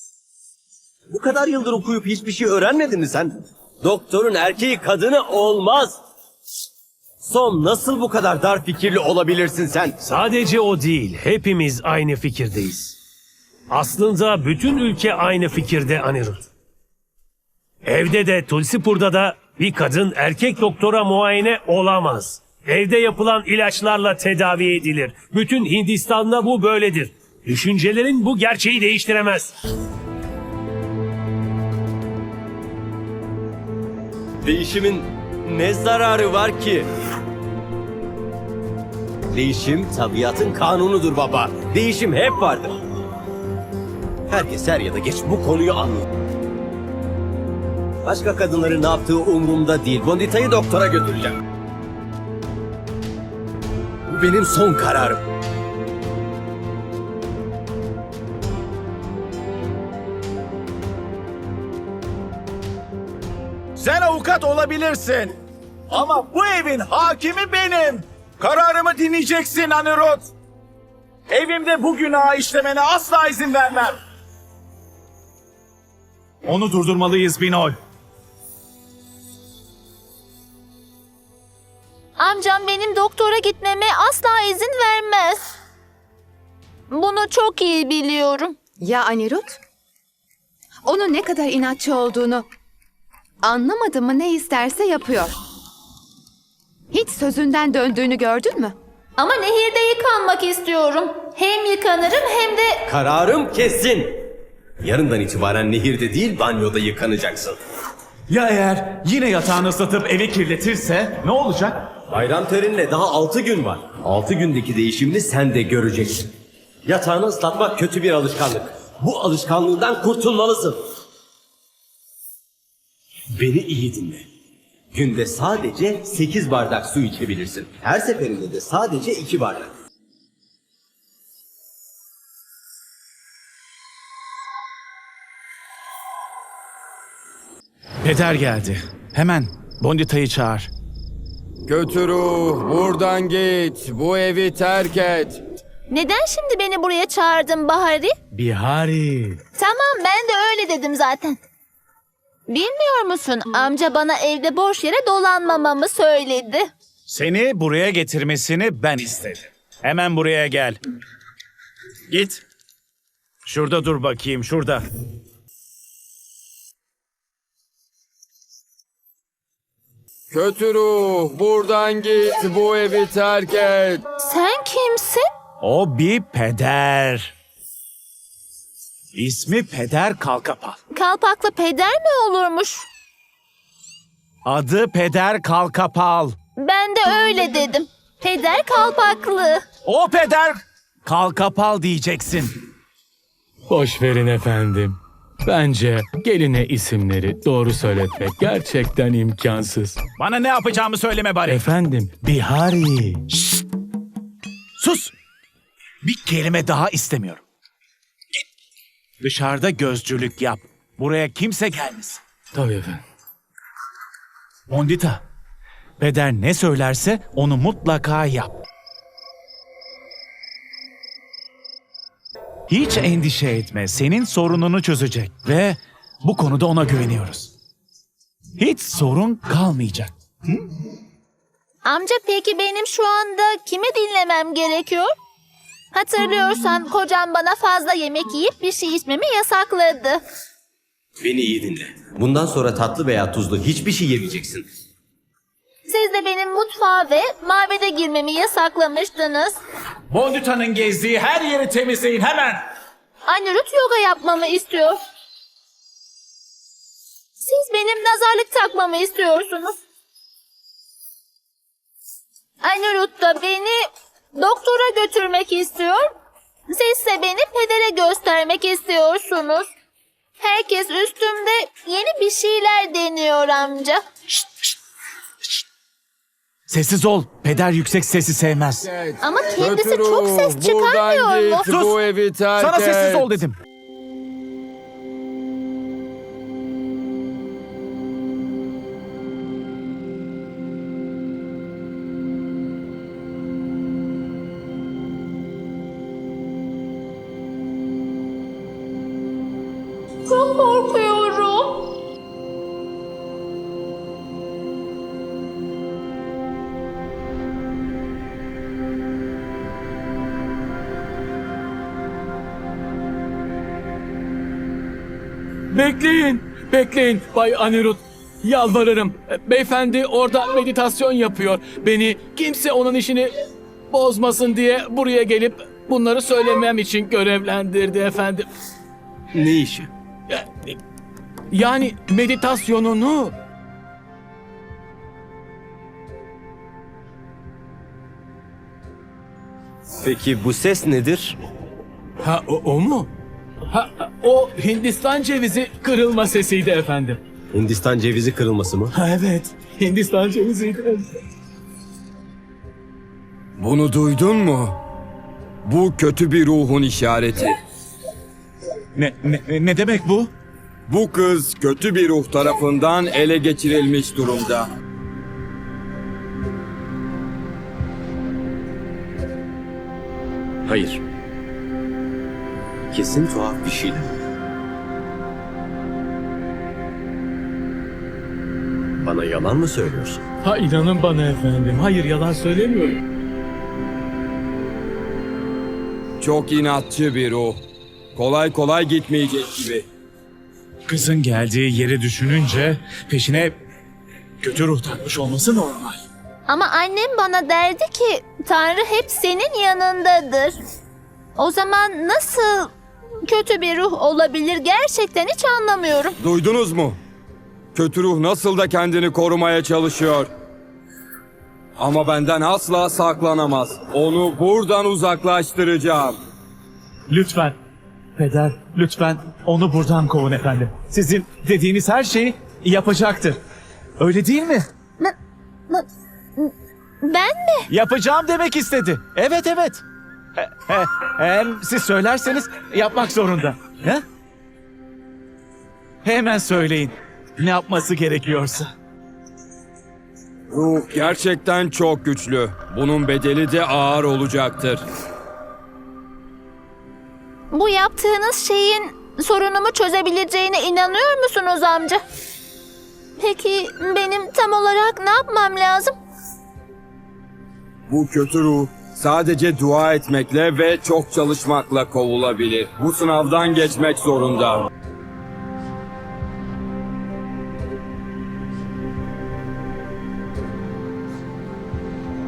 Bu kadar yıldır okuyup hiçbir şey öğrenmedin mi sen? Doktorun erkeği kadını olmaz. Son nasıl bu kadar dar fikirli olabilirsin sen? Sadece o değil, hepimiz aynı fikirdeyiz. Aslında bütün ülke aynı fikirde Anirudh. Evde de Tulsipur'da da bir kadın erkek doktora muayene olamaz. Evde yapılan ilaçlarla tedavi edilir. Bütün Hindistan'da bu böyledir. Düşüncelerin bu gerçeği değiştiremez. Değişimin ne zararı var ki? Değişim tabiatın kanunudur baba. Değişim hep vardır. Herkes er ya da geç bu konuyu anlıyor. Başka kadınların ne yaptığı umurumda değil. Bondita'yı doktora götüreceğim. Bu benim son kararım. Sen avukat olabilirsin. Ama bu evin hakimi benim. Kararımı dinleyeceksin Anirudh. Evimde bu günahı işlemene asla izin vermem. Onu durdurmalıyız Binoy. Amcam benim doktora gitmeme asla izin vermez. Bunu çok iyi biliyorum. Ya Anirudh? Onun ne kadar inatçı olduğunu anlamadı mı ne isterse yapıyor. Hiç sözünden döndüğünü gördün mü? Ama nehirde yıkanmak istiyorum. Hem yıkanırım hem de Kararım kesin. Yarından itibaren nehirde değil banyoda yıkanacaksın. Ya eğer yine yatağını ıslatıp evi kirletirse ne olacak? Bayram törenine daha 6 gün var. 6 gündeki değişimini sen de göreceksin. Yatağını ıslatmak kötü bir alışkanlık. Bu alışkanlığından kurtulmalısın. Beni iyi dinle. Günde sadece 8 bardak su içebilirsin. Her seferinde de sadece 2 bardak. Peder geldi. Hemen Bondita'yı çağır. Kötü ruh buradan git. Bu evi terk et. neden şimdi beni buraya çağırdın Bahari? Bihari. Tamam ben de öyle dedim zaten. Bilmiyor musun amca bana evde boş yere dolanmamamı söyledi. Seni buraya getirmesini ben istedim. Hemen buraya gel. Git. Şurada dur bakayım, şurada. Kötü ruh buradan git. Bu evi terk et. Sen kimsin? O bir peder. İsmi Peder Kalkapal. Kalpaklı peder mi olurmuş? Adı Peder Kalkapal. Ben de öyle dedim. Peder kalpaklı. O Peder Kalkapal diyeceksin. Boş verin efendim. Bence geline isimleri doğru söyletmek gerçekten imkansız. Bana ne yapacağımı söyleme bari. Efendim, Bihari. Sus! Bir kelime daha istemiyorum. Git. Dışarıda gözcülük yap. Buraya kimse gelmesin. Tabii efendim. Bondita, peder ne söylerse onu mutlaka yap. Hiç endişe etme. Senin sorununu çözecek ve bu konuda ona güveniyoruz. Hiç sorun kalmayacak. Amca peki benim şu anda kimi dinlemem gerekiyor? Hatırlıyorsan kocam bana fazla yemek yiyip bir şey içmemi yasakladı. Beni iyi dinle. Bundan sonra tatlı veya tuzlu hiçbir şey yemeyeceksin. Siz de benim mutfağa ve mabede girmemi yasaklamıştınız. Bondita'nın gezdiği her yeri temizleyin hemen. Anne Ruth yoga yapmamı istiyor. Siz benim nazarlık takmamı istiyorsunuz. Anne Ruth da beni doktora götürmek istiyor. Siz ise beni pedere göstermek istiyorsunuz. Herkes üstümde yeni bir şeyler deniyor amca. Sessiz ol. Peder yüksek sesi sevmez. Ama kendisi çok ses çıkarmıyor mu? git bu evi terk Sana sessiz ol dedim. Bekleyin, bekleyin Bay Anirudh. Yalvarırım. Beyefendi orada meditasyon yapıyor. Beni kimse onun işini bozmasın diye buraya gelip bunları söylemem için görevlendirdi efendim. Ne işi? Yani meditasyonunu Peki bu ses nedir? Ha o, o mu? Ha o Hindistan cevizi kırılma sesiydi efendim. Hindistan cevizi kırılması mı? Ha evet. Hindistan ceviziydi. Bunu duydun mu? Bu kötü bir ruhun işareti. Ne, ne, ne demek bu? Bu kız kötü bir ruh tarafından ele geçirilmiş durumda. Hayır. Kesin tuhaf bir şeyler. Bana yalan mı söylüyorsun? Ha inanın bana efendim. Hayır yalan söylemiyorum. Çok inatçı bir ruh. Kolay kolay gitmeyecek gibi. Kızın geldiği yeri düşününce peşine kötü ruh takmış olması normal. Ama annem bana derdi ki Tanrı hep senin yanındadır. O zaman nasıl kötü bir ruh olabilir gerçekten hiç anlamıyorum. Duydunuz mu? Kötü ruh nasıl da kendini korumaya çalışıyor. Ama benden asla saklanamaz. Onu buradan uzaklaştıracağım. Lütfen. Peder, lütfen onu buradan kovun efendim. Sizin dediğiniz her şeyi yapacaktır. Öyle değil mi? Ben mi? Yapacağım demek istedi. Evet evet. He- he- Hem siz söylerseniz yapmak zorunda. He? Hemen söyleyin. Ne yapması gerekiyorsa. Ruh gerçekten çok güçlü. Bunun bedeli de ağır olacaktır. Bu yaptığınız şeyin sorunumu çözebileceğine inanıyor musunuz amca? Peki benim tam olarak ne yapmam lazım? Bu kötü ruh sadece dua etmekle ve çok çalışmakla kovulabilir. Bu sınavdan geçmek zorunda.